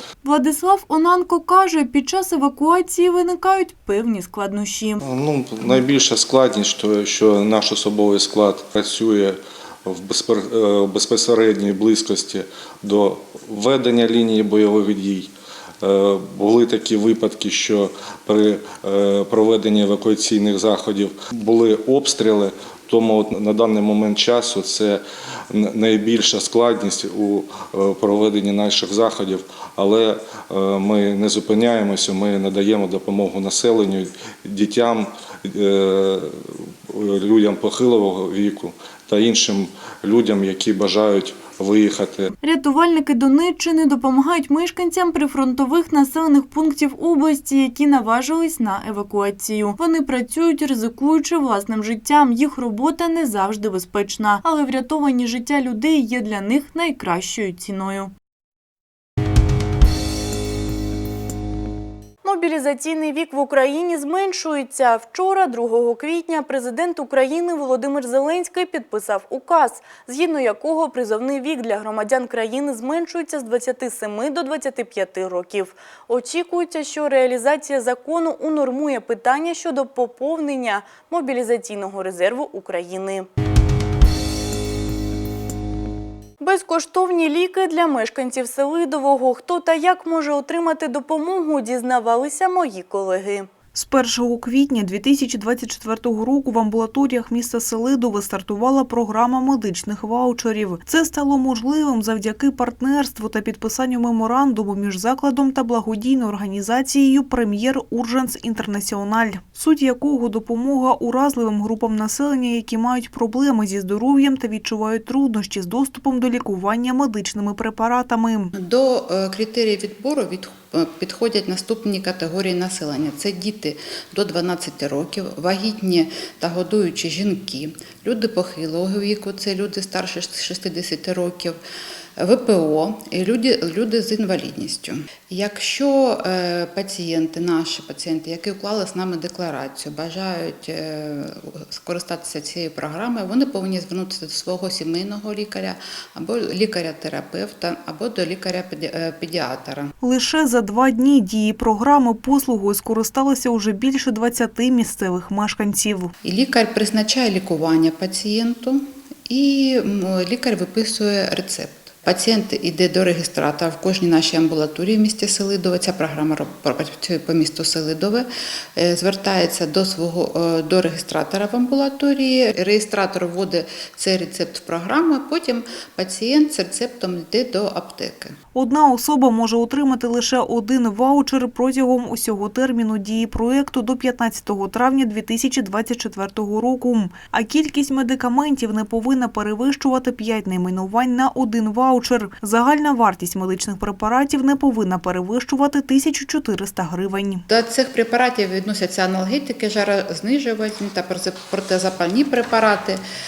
Владислав Онанко каже, під час евакуації виникають певні складнощі. Ну, найбільша складність, що наш особовий склад працює е, в безпосередній близькості до ведення лінії бойових дій. Е, Були такі випадки, що при е, проведенні евакуаційних заходів були обстріли. Тому на даний момент часу це найбільша складність у проведенні наших заходів, але ми не зупиняємося, ми надаємо допомогу населенню, дітям, людям похилого віку та іншим людям, які бажають виїхати. Рятувальники Донеччини допомагають мешканцям прифронтових населених пунктів області, які наважились на евакуацію. Вони працюють, ризикуючи власним життям. Їх робота не завжди безпечна, але врятовані життя людей є для них найкращою ціною. Мобілізаційний вік в Україні зменшується. Вчора, 2 квітня, президент України Володимир Зеленський підписав указ, згідно якого призовний вік для громадян країни зменшується з 27 до 25 років. Очікується, що реалізація закону унормує питання щодо поповнення мобілізаційного резерву України. Безкоштовні ліки для мешканців Селидового. Хто та як може отримати допомогу, дізнавалися мої колеги. З 1 квітня 2024 року в амбулаторіях міста Селидове стартувала програма медичних ваучерів. Це стало можливим завдяки партнерству та підписанню меморандуму між закладом та благодійною організацією Прем'єр Урженс Інтернаціональ, суть якого допомога уразливим групам населення, які мають проблеми зі здоров'ям та відчувають труднощі з доступом до лікування медичними препаратами. До е, критеріїв відбору від- підходять наступні категорії населення: це діти до 12 років, вагітні та годуючі жінки, люди похилого віку, це люди старше 60 років. ВПО і люди, люди з інвалідністю. Якщо е, пацієнти, наші пацієнти, які уклали з нами декларацію, бажають е, скористатися цією програмою, вони повинні звернутися до свого сімейного лікаря або лікаря-терапевта, або до лікаря-педіатра. Лише за два дні дії програми послугою скористалося уже більше 20 місцевих мешканців. І лікар призначає лікування пацієнту, і лікар виписує рецепт. Пацієнт йде до реєстратора в кожній нашій амбулаторії в місті Селидове. Ця програма працює по місту Селидове. Е, Звертається до свого е, до реєстратора в амбулаторії. Реєстратор вводить цей рецепт в програму. Потім пацієнт з рецептом йде до аптеки. Одна особа може отримати лише один ваучер протягом усього терміну дії проекту до 15 травня 2024 року. А кількість медикаментів не повинна перевищувати 5 найменувань на один ваучер. Загальна вартість медичних препаратів не повинна перевищувати 1400 гривень. До цих препаратів відносяться аналгетики, жарознижувальні та протизапальні препарати,